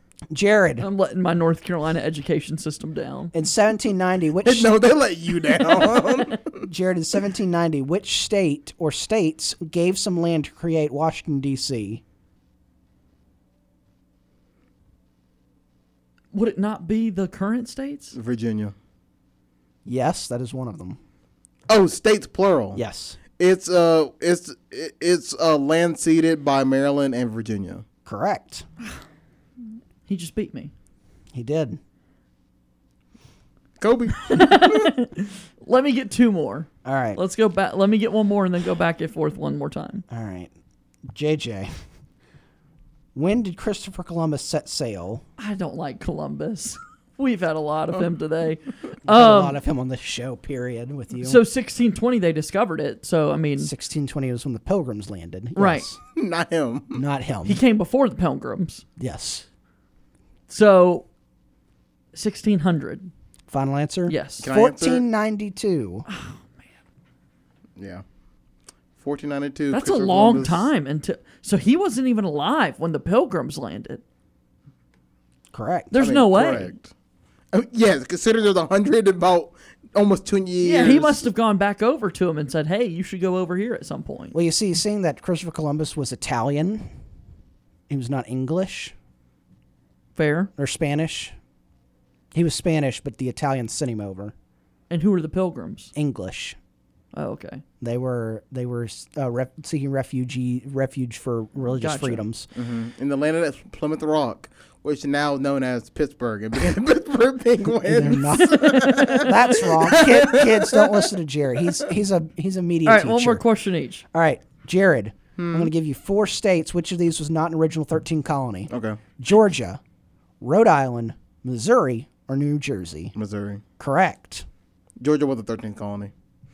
Jared, in I'm letting my North Carolina education system down. 1790, which No, they let you down. Jared in 1790, which state or states gave some land to create Washington D.C. Would it not be the current states? Virginia. Yes, that is one of them. Oh, states plural. Yes, It's uh, it's it- it's uh, land ceded by Maryland and Virginia. correct. He just beat me. He did. Kobe. Let me get two more. All right. Let's go back. Let me get one more and then go back and forth one more time. All right. JJ, when did Christopher Columbus set sail? I don't like Columbus. We've had a lot of him today. a lot of him on the show. Period. With you. Um, So 1620, they discovered it. So, I mean, 1620 was when the Pilgrims landed. Right. Yes. Not him. Not him. he came before the Pilgrims. yes. So 1600. Final answer? Yes. Can I answer? 1492. Yeah. 1492. That's a Christopher long Columbus. time until. So he wasn't even alive when the Pilgrims landed. Correct. There's I mean, no way. correct. Uh, Yeah, consider there's a hundred about almost two years. Yeah, he must have gone back over to him and said, "Hey, you should go over here at some point." Well, you see, seeing that Christopher Columbus was Italian, he was not English. Fair. Or Spanish. He was Spanish, but the Italians sent him over. And who were the Pilgrims? English. Oh, okay. They were they were uh, ref- seeking refugee refuge for religious Gotcha. freedoms. Mm-hmm. In the land of that's Plymouth Rock, which is now known as Pittsburgh, and being the Pittsburgh Penguins. That's wrong. Kid, kids, don't listen to Jared. He's he's a he's a media All right, teacher. one more question each. All right, Jared. Hmm. I'm going to give you four states. Which of these was not an original 13 colony? Okay. Georgia, Rhode Island, Missouri, or New Jersey? Missouri. Correct. Georgia was the 13th colony.